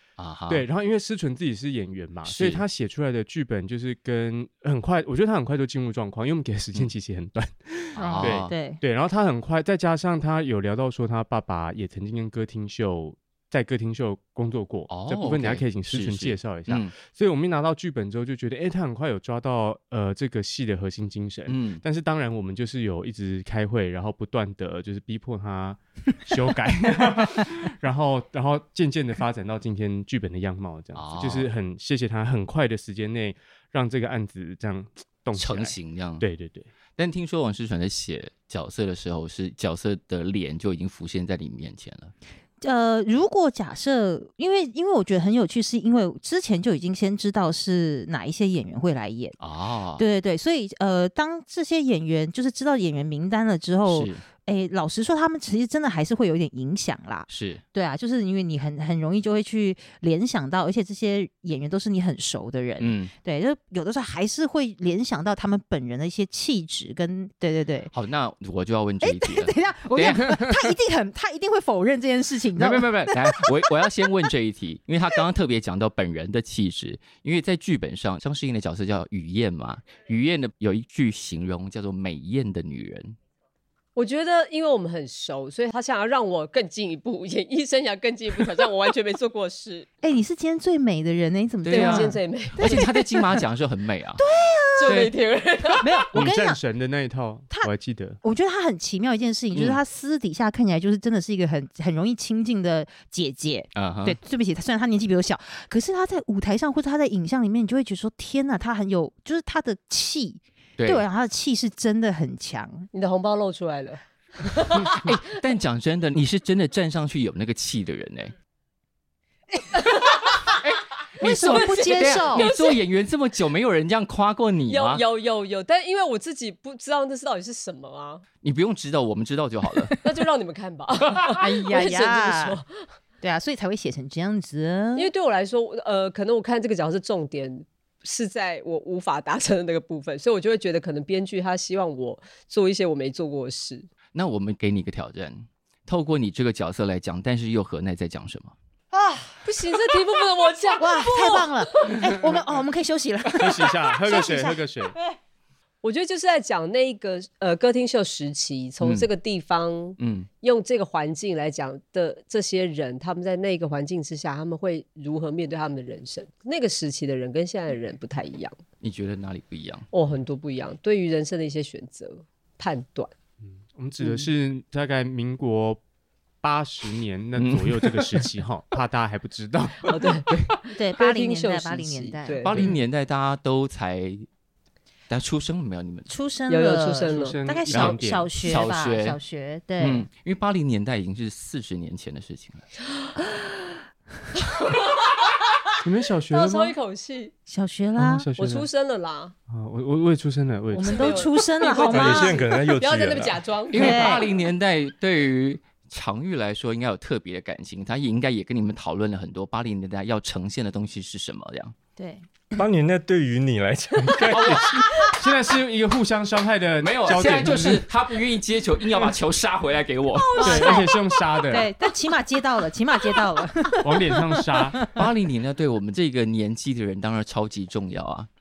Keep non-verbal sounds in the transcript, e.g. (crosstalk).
啊哈，对，，然后因为施纯自己是演员嘛，所以是他写出来的剧本就是跟很快，我觉得他很快就进入状况，因为我们给的时间嗯其实也很短。啊对哦对对，然后他很快，再加上他有聊到说他爸爸也曾经跟歌厅秀。在歌厅秀工作过，哦这部分等下 OK，可以请施是纯是介绍一下。嗯所以我们一拿到剧本之后就觉得，哎、他很快有抓到呃这个戏的核心精神。嗯，但是当然，我们就是有一直开会，然后不断的就是逼迫他修 (laughs) 改，然后然后渐渐的发展到今天剧本的样貌这样子，就是哦很谢谢他很快的时间内让这个案子这样动起来成。型这样。，对对对，但听说王诗纯在写角色的时候，是角色的脸就已经浮现在你面前了。呃，如果假设，因为因为我觉得很有趣，是因为之前就已经先知道是哪一些演员会来演。哦，，对对对，所以呃，当这些演员就是知道演员名单了之后，是哎，老实说，他们其实真的还是会有一点影响啦。是，对啊，就是因为你很很容易就会去联想到，而且这些演员都是你很熟的人，嗯，对，就有的时候还是会联想到他们本人的一些气质跟，对对 (laughs) 对。好，那我就要问这一 (laughs) 题了。等一下，我跟你讲，他一定很，他一定会否认这件事情，你知没道有没吗？有没有，来，我我要先问这一题，因为他刚刚特别讲到本人的气质，因为在剧本上，张诗颖的角色叫雨燕嘛，雨燕的有一句形容叫做美艳的女人，我觉得，因为我们很熟，所以他想要让我更进一步，演艺生涯更进一步挑战我完全没做过的事。哎、你是今天最美的人呢、你怎么这对啊样？我今天最美， (laughs) 而且她在金马奖的时候很美啊，对，就那一天 (laughs) 而已。没有，啊我女跟你战讲，神的那一套，他我还记得。我觉得她很奇妙一件事情，就是嗯她私底下看起来就是真的是一个很很容易亲近的姐姐。嗯哼对，，对不起，她虽然她年纪比我小，可是她在舞台上或者她在影像里面，你就会觉得说，天呐，她很有，就是她的气，对啊我来讲，她的气是真的很强。你的红包露出来了，但讲真的，你是真的站上去有那个气的人 (laughs) 哎、哎你为什么做啊不接受你做演员这么久，没有人这样夸过你有吗？有有有，但因为我自己不知道那是到底是什么啊，你不用知道，我们知道就好了。 (laughs) 那就让你们看 (laughs) 吧。哎 (laughs) 我也忍住不说，对啊，所以才会写成这样子。因为对我来说，呃，可能我看这个角色重点是在我无法达成的那个部分，所以我就会觉得可能编剧他希望我做一些我没做过的事。那我们给你一个挑战，透过你这个角色来讲，但是又何奈在讲什么？不行，这题目不能我讲。哇，太 (laughs) 棒了！哎、我们哦，我们可以休息了。 (laughs) 休息一下，喝个休息一水，下喝个水。我觉得就是在讲那个呃歌厅秀时期，从嗯这个地方、嗯用这个环境来讲的这些人，他们在那个环境之下，他们会如何面对他们的人生？那个时期的人跟现在的人不太一样你觉得哪里不一样？哦，很多不一样。对于人生的一些选择、判断，我们指嗯的是大概民国八十年嗯那左右这个时期哈，怕大家还不知道。哦，对，对，八歌零厅年秀代，时八零期年代，对八零年代大家都才，大家出生了没有？你们出生有有了出生出了，生大概一小两点小学小吧，学小学对。嗯，因为八零年代已经是四十年前的事情了。你们小学倒了抽吗一？口气，小学嗯啦啊，，小学我了出生了啦！啊，我我我也出生了，我也我出生们了都出生了，好那吗有？些人可能在幼不要稚在那边园啊假啦。装，因为对八零年代对于常玉来说，应该有特别的感情，他也应该也跟你们讨论了很多八零年代要呈现的东西是什么。这样，对，八年代对于你来讲，现在是一个互相伤害的没有焦啊现在点，就是他不愿意接球，硬要把球杀回来给我。对，而且是用杀的，啊对，但起码接到了，起码接到 (laughs) 了。往脸上杀。八零年代对我们这个年纪的人当然超级重要啊。